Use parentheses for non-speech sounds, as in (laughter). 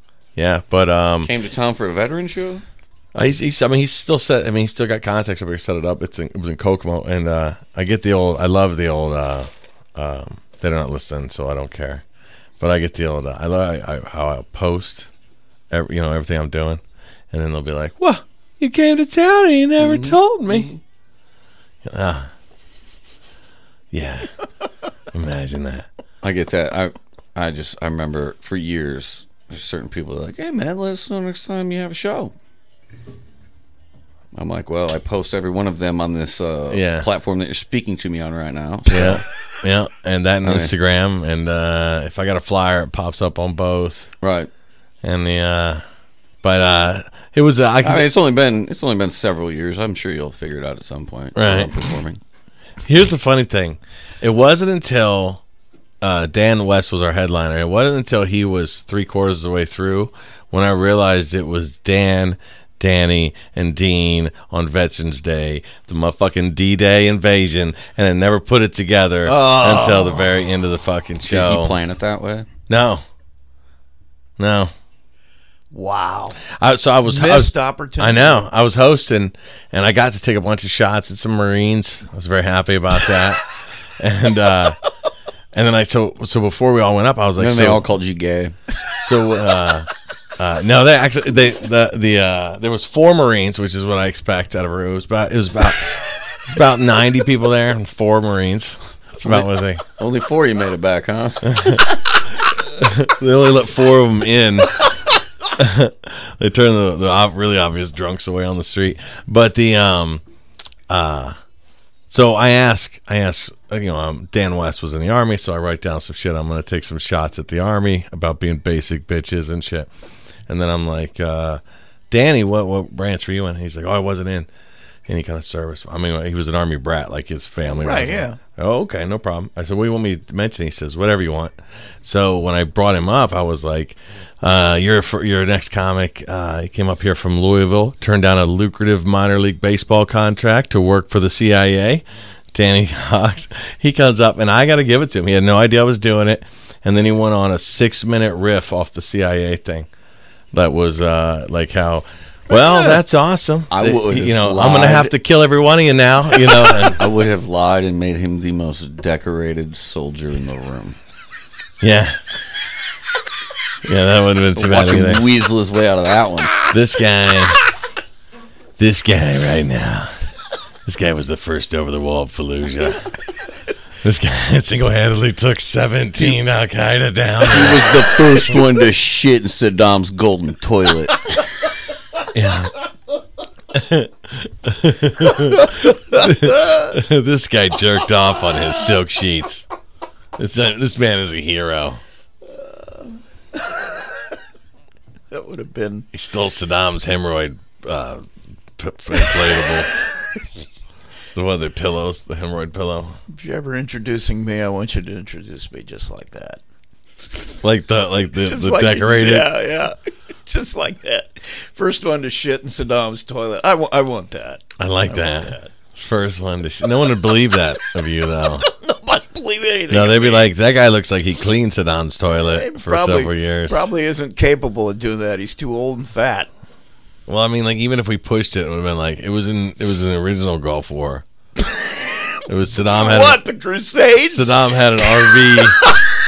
yeah, but um, Came to town for a veteran show. Uh, He's, he's, I mean, he's still set. I mean, he's still got contacts over here. Set it up. It's in, it was in Kokomo, and uh, I get the old. I love the old. Uh, um, they're not listening, so I don't care. But I get the old. Uh, I love I, I, how I post, every, you know, everything I'm doing, and then they'll be like, "What? You came to town and you never told me." Ah. yeah. Imagine that. I get that. I I just I remember for years there's certain people that are like, hey man, let us know next time you have a show. I'm like, well, I post every one of them on this uh, Yeah. platform that you're speaking to me on right now. Yeah. Yeah, and that and Okay. Instagram, and uh, if I got a flyer, it pops up on both. Right. and the uh but uh it was uh, I, I mean, it's only been it's only been several years. I'm sure you'll figure it out at some point. Right. I'm performing. here's the funny thing it wasn't until uh dan west was our headliner it wasn't until he was three quarters of the way through when i realized it was dan danny and dean on veterans day the motherfucking d-day invasion and i never put it together until the very end of the fucking Did he show plan it that way? no no Wow. I, so i was I was- Missed opportunity. I know. I was hosting, and I got to take a bunch of shots at some Marines. I was very happy about that. (laughs) and uh, and then I so so before we all went up, I was like, Then so, they all called you gay. so uh, uh, no, they actually they the the uh, there was four Marines, which is what I expect out of a It was about it was about it's about ninety people there and four Marines. That's about what they Only four of you made it (laughs) back, huh? they only let four of them in. (laughs) they turned the, the ob- really obvious drunks away on the street. But the um, uh, so I ask, I ask, you know, um, Dan West was in the army, so I write down some shit. I'm gonna take some shots at the army about being basic bitches and shit. And then I'm like, uh, Danny, what what branch were you in? He's like, oh, I wasn't in any kind of service. I mean, he was an army brat, like his family. Right, was. yeah. Oh, okay, no problem. I said, what do you want me to mention? He says, whatever you want. So when I brought him up, I was like, uh, you're for, you're an ex comic. Uh, he came up here from Louisville, turned down a lucrative minor league baseball contract to work for the CIA. Danny Hawks, (laughs) he comes up, and I got to give it to him. He had no idea I was doing it. And then he went on a six minute riff off the CIA thing that was uh, like how (laughs) well that's awesome I They- would you know have i'm gonna lied. have to kill every one of you now you know (laughs) and- I would have lied and made him the most decorated soldier in the room. yeah yeah that wouldn't have been too bad Watch him (laughs) either weasel his way out of that one. this guy this guy right now this guy was the first over the wall of (laughs) fallujah this guy single-handedly took 17 al-qaeda down He was the first one to shit in Saddam's golden toilet. Yeah. (laughs) this guy jerked off on his silk sheets. This uh, this man is a hero. That would have been He stole Saddam's hemorrhoid uh, p- inflatable. (laughs) the one that pillows, the hemorrhoid pillow, If you're ever introducing me, I want you to introduce me just like that. like the like the, Just the like- decorated. Yeah, yeah. (laughs) Just like that. First one to shit in Saddam's toilet. I wa- I want that. (laughs) I like that. First one to. Sh- no one would believe that of you (laughs) though. Nobody believe anything. No, they'd be like, that guy looks like he cleaned Sedan's He toilet for several years. Probably isn't capable of doing that. He's too old and fat. Well, I mean, like even if we pushed it, it would have been like it was in it was an original Gulf War. (laughs) it was Saddam had What the Crusades? Saddam had an RV.